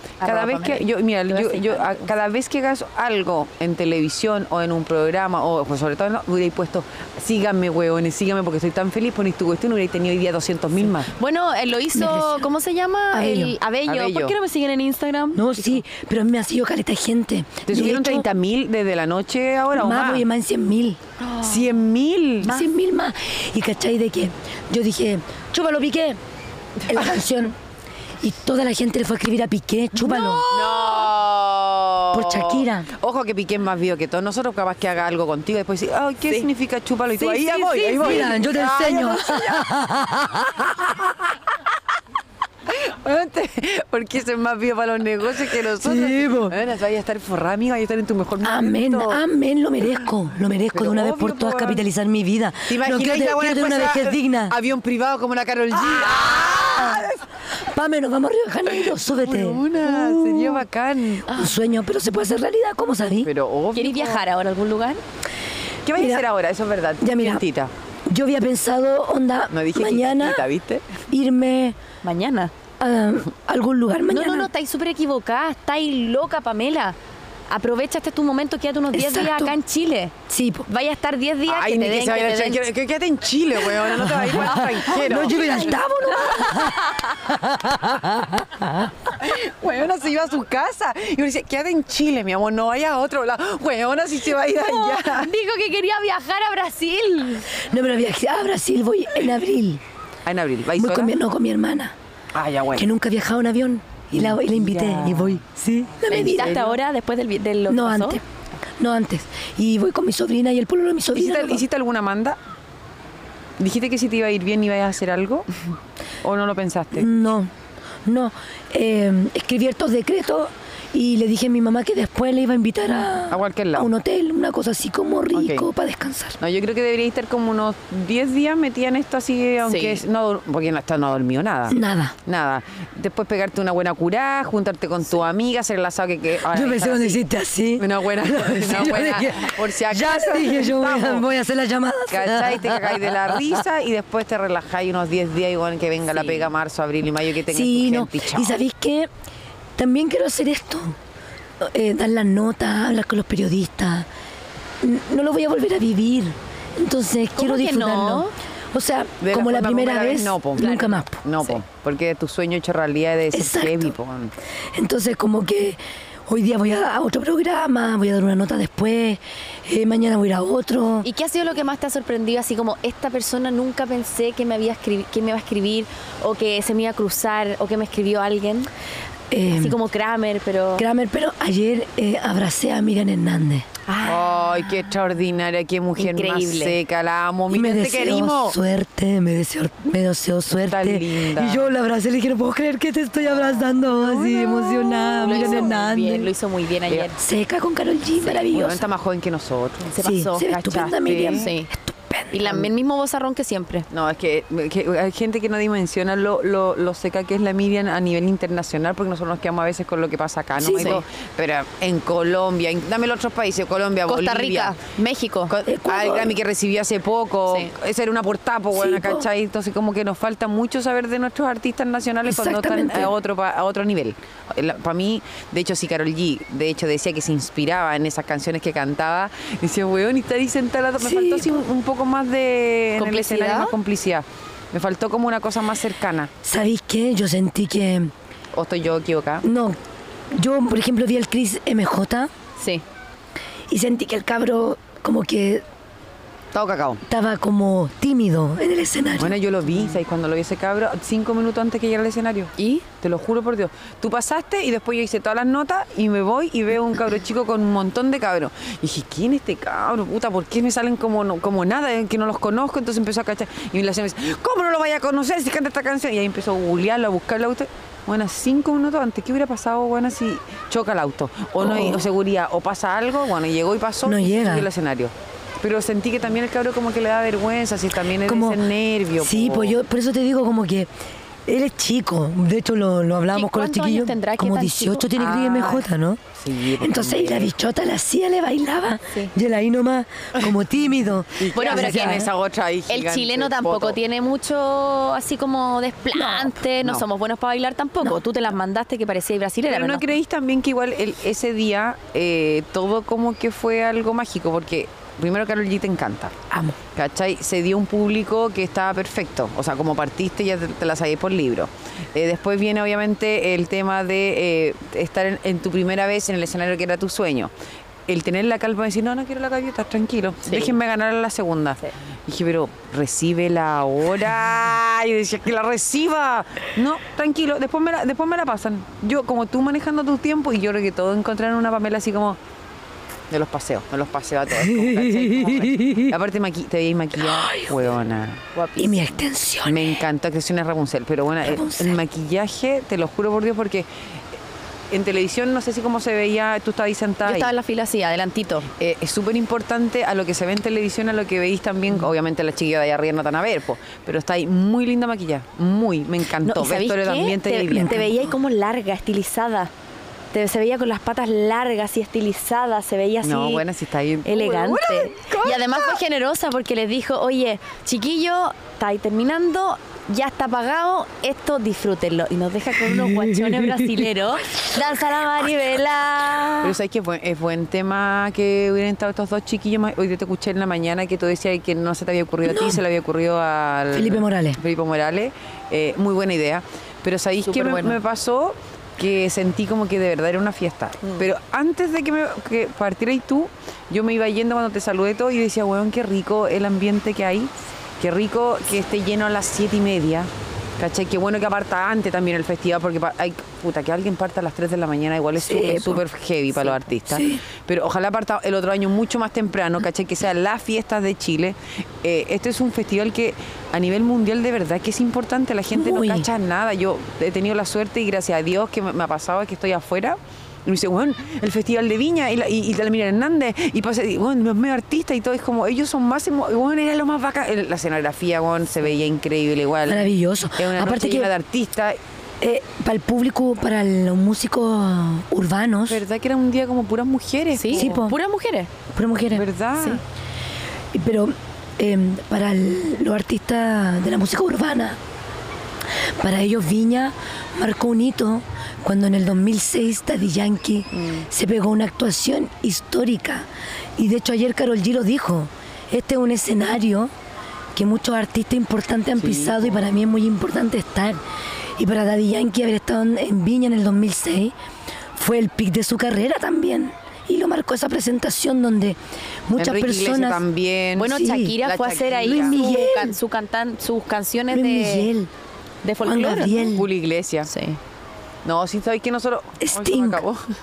Cada vez que yo, mira, yo, yo- a- cada vez que hagas algo en televisión o en un programa o pues, sobre todo en la- hubierais puesto síganme hueones, síganme porque estoy tan feliz ponéis tu cuestión hubierais tenido hoy día 200 mil más. Bueno, eh, lo hizo, impresiona. ¿cómo se llama? Abello. El Abello. Abello. ¿Por qué no me siguen en Instagram? No, sí, pero me ha sido caleta de gente. Te De subieron hecho, 30 mil desde la noche ahora o Más, más. voy más en 100 mil. 100 mil. 100 mil más. Y cachai de que yo dije, chúpalo Piqué, en la canción. Y toda la gente le fue a escribir a Piqué, chúpalo. No. Por Shakira. Ojo que Piqué es más vivo que todos nosotros, capaz que haga algo contigo y después decís, ay, ¿qué significa chúpalo? Y tú, Sí, ahí ya sí, voy, sí, ahí voy. Mira, yo te Ay, enseño. Ponte, Porque ese es más vivo para los negocios que nosotros. Sí, po. Bueno, vaya a estar forrada, amiga, vaya a estar en tu mejor momento. Amén, amén, lo merezco, lo merezco Pero de una vez obvio, por todas po. capitalizar mi vida. ¿Te no imaginas quiero, la te- buena quiero tener una esposa, vejez digna. Ah, Avión privado como la Carol G. Ah, Pame, nos vamos a Río de Janeiro, súbete. Por una, Uh. sería bacán. Un sueño, pero se puede hacer realidad, ¿cómo sabí? Pero obvio. ¿Queréis viajar ahora a algún lugar? ¿Qué vais Mira, a hacer ahora? Eso es verdad. ya mira, Fiestita. yo había pensado, onda, No dije mañana quitita, ¿viste? irme Mañana. a algún lugar. Mañana. No, no, no, estáis súper equivocada, estáis loca, Pamela. Aprovecha este tu momento, quédate unos 10 días Exacto. acá en Chile. Sí, po. Vaya a estar 10 días Ay, que ni te que den, se vaya que al te den. extranjero. Que- Quédate en Chile, weón. No te vas a ir para el extranjero. No, yo iba al Tabo, Weona se iba a su casa. Y yo decía, quédate en Chile, mi amor, no vaya a otro lado. Weona, si se va a ir allá. Dijo que quería viajar a Brasil. No, pero viajé a Brasil, voy en abril. Ah, en abril, ¿vais Voy sola? con mi, no, con mi hermana, Ah, ya, bueno. que nunca ha viajado en avión. Y la, y la invité Mira. y voy. Sí, la ¿Me medida. invitaste ahora después del, vi- de lo que No pasó? antes. No antes. Y voy con mi sobrina y el pueblo de mi sobrina. ¿Hiciste, hiciste alguna manda? ¿Dijiste que si te iba a ir bien ibas a hacer algo? ¿O no lo pensaste? No, no. Eh, escribí estos decretos y le dije a mi mamá que después le iba a invitar a, A cualquier lado. a un hotel, una cosa así como rico Ok. para descansar. No, yo creo que debería estar como unos 10 días metida en esto así, aunque Sí. es- no, porque no, hasta no ha dormido nada. Nada. Nada. Después pegarte una buena curá, juntarte con tu amiga, hacer el asado que... que ahora yo pensé estar cuando así. hiciste así. Ah, Una buena- una yo buena- por si acaso, Ya dije, yo voy a, estamos. voy a hacer las llamadas. ¿Cachai? Te cagáis de la risa y después te relajáis unos 10 días y bueno, que venga la pega marzo, abril y mayo que tengas Sí, tu no. gente y chao. Y sabéis que también quiero hacer esto: Eh, dar las notas, hablar con los periodistas. N- No lo voy a volver a vivir. Entonces quiero que no? disfrutarlo. O sea, De como la forma primera vez, no, po. nunca más. po. No, po, porque tu sueño hecho realidad es ser Exacto. heavy, po. Entonces, como que hoy día voy a, a otro programa, voy a dar una nota después, eh, mañana voy a ir a otro. ¿Y qué ha sido lo que más te ha sorprendido? Así como, esta persona nunca pensé que me, había escribi- que me iba a escribir, o que se me iba a cruzar, o que me escribió alguien. Eh, Así como Kramer, pero... Kramer, pero ayer eh, abracé a Miriam Hernández. Ah. Ay, qué extraordinaria, qué mujer más Increíble. seca, la amo. Y Mira, este me te deseó querimos. suerte, me deseó, me deseó suerte. linda. Y yo la abracé, le dije, no puedo creer que te estoy abrazando así, emocionada, Lo hizo Miriam muy Hernández. bien, lo hizo muy bien ayer. Seca con Carol G, Bueno, maravillosa. está más joven que nosotros. Se sí, pasó, se ve ¿cachaste? estupenda Miriam. Sí. estupendo. Y la- el mismo bozarrón que siempre. No, es que, que hay gente que no dimensiona lo, lo, lo seca que es la Miriam a nivel internacional, porque nosotros nos quedamos a veces con lo que pasa acá, ¿no? Sí, Y sí. todo. Pero en Colombia, en, dame los otros países, Colombia, Costa Bolivia. Rica, México. Co- Ecuador. Al Grammy que recibió hace poco, Oh. Sí. esa era una portapo, bueno, Sí, po. ¿cachai? Entonces como que nos falta mucho saber de nuestros artistas nacionales cuando están Exactamente. a otro, pa- a otro nivel. Para mí, de hecho, si Carol G, de hecho, decía que se inspiraba en esas canciones que cantaba, decía, weón, y está ahí sentada, la- me Sí, faltó así un, un poco más de... en el ¿Complicidad? escenario, más complicidad. Me faltó como una cosa más cercana. ¿Sabéis qué? Yo sentí que. ¿O estoy yo equivocada? No. Yo, por ejemplo, vi al Chris MJ Sí. y sentí que el cabro como que Todo cacao. estaba como tímido en el escenario. Bueno, yo lo vi, ¿sabes? Cuando lo vi ese cabro, cinco minutos antes que llegara al escenario. ¿Y? Te lo juro por Dios. Tú pasaste y después yo hice todas las notas y me voy y veo un cabro chico con un montón de cabros. Y dije, ¿quién es este cabro? Puta, ¿por qué me salen como, no- como nada? eh, Que no los conozco. Entonces empezó a cachar. Y la señora me dice, ¿cómo no lo vaya a conocer si canta esta canción? Y ahí empezó a googlearlo, a buscarlo. Usted. Bueno, cinco minutos antes, ¿qué hubiera pasado, bueno, si choca el auto? O no hay Oh. o seguridad, o pasa algo, bueno, llegó y pasó. No y llega. sigue el escenario. Pero sentí que también el cabro como que le da vergüenza, si también es como de ese nervio. Sí, po. pues yo por eso te digo como que él es chico. De hecho lo, lo hablábamos ¿Qué- con los cuántos chiquillos. años tendrá? ¿Qué como tan 18 chico? tiene Chris Ah. MJ, ¿no? Sí, pues Entonces y la bichota la hacía, le bailaba. Sí. Y él ahí nomás, como tímido. Bueno, pero Entonces, ¿quién ya, es esa otra ahí ¿eh? El gigante, chileno tampoco poto. tiene mucho así como desplante, no, no. somos buenos para bailar tampoco. Tú te las mandaste que parecía brasilera, Pero pero no creéis también que igual el- ese día eh, todo como que fue algo mágico, porque primero Carol G te encanta. Amo. ¿Cachai? Se dio un público que estaba perfecto. O sea, como partiste ya te, te la sabéis por libro. Eh, después viene obviamente el tema de eh, estar en, en tu primera vez en el escenario que era tu sueño. El tener la calma de decir, no, no quiero la gaviota, tranquilo, Sí. déjenme ganar a la segunda. Sí. Dije, pero recíbela ahora. Y decía, que la reciba. No, tranquilo, después me la, después me la pasan. Yo, como tú manejando tu tiempo, y yo creo que todos encontraron una Pamela así como, me los paseo, me los paseo a todos. como, ¿cachai? Como- Aparte maqui te veías maquillada, huevona. Y mi extensión. Me encanta que sea una Rapunzel, pero bueno, eh, Rapunzel. el maquillaje, te lo juro por Dios, porque en televisión no sé si cómo se veía, tú estabas ahí sentada. y- Yo estaba en la fila así, adelantito. eh, es súper importante a lo que se ve en televisión, a lo que veis también, obviamente las chiquillas de allá arriba no tan a ver, po, pero está ahí muy linda maquillada, muy, me encantó. No, ¿y ¿sabéis Vestuario qué? también te te, divierta. te veía ahí como larga, estilizada. Te, se veía con las patas largas y estilizadas, se veía así. No, bueno, si está ahí. Elegante. Bueno, Y además fue generosa porque les dijo, oye, chiquillo, está ahí terminando, ya está pagado, esto disfrútenlo. Y nos deja con unos guachones brasileros. Danza la maribela. Pero sabes que es buen, es buen tema que hubieran estado estos dos chiquillos. más- Hoy te escuché en la mañana que tú decías que no se te había ocurrido a ti, se le había ocurrido al... Felipe Morales. Felipe Morales. Eh, muy buena idea. Pero sabéis Súper que me, bueno. me pasó que sentí como que de verdad era una fiesta. Mm. Pero antes de que, me, que partierais tú, yo me iba yendo cuando te saludé todo y decía, weón, qué rico el ambiente que hay. Qué rico que esté lleno a las siete y media. ¿Cachai? Qué bueno que aparta antes también el festival, porque pa- hay, puta, que alguien parta a las 3 de la mañana igual es Sí, súper, po. súper heavy para los artistas. Pero ojalá parta el otro año mucho más temprano, ¿cachai? Que sea las fiestas de Chile. Eh, este es un festival que a nivel mundial de verdad que es importante. La gente Muy. no cacha nada. Yo he tenido la suerte y gracias a Dios que me, me ha pasado que estoy afuera. Y me dice, bueno, el Festival de Viña y la, y, y la Miriam Hernández, y pasa, y, bueno, los medio artistas y todo, es como, ellos son más, emo- y, bueno, era lo más bacán. El- La escenografía, bueno, se veía increíble igual. Maravilloso. Es una Aparte noche que- llena de artistas. Eh, para el público, para los músicos urbanos, ¿Verdad que era un día como puras mujeres? Sí, Sí, po. puras mujeres. pero mujeres. ¿Verdad? Sí. Y- Pero eh, para el- los artistas de la música urbana, para ellos Viña marcó un hito cuando en el 2006 Daddy Yankee Mm. se pegó una actuación histórica. Y de hecho ayer Carol Giro dijo, este es un escenario que muchos artistas importantes han pisado y para mí es muy importante estar. Y para Daddy Yankee haber estado en, en Viña en el 2006 fue el pic de su carrera también. Y lo marcó esa presentación donde muchas Enrique Iglesias personas... también. Bueno, Sí, Shakira la fue a hacer ahí Shakira. su Luis Miguel. can- su cantan- sus canciones Luis de, Miguel, de Juan folclore. Gabriel. Julio Iglesias. Sí. No, sí, sabéis que nosotros. Ay, se Sting. me acabó.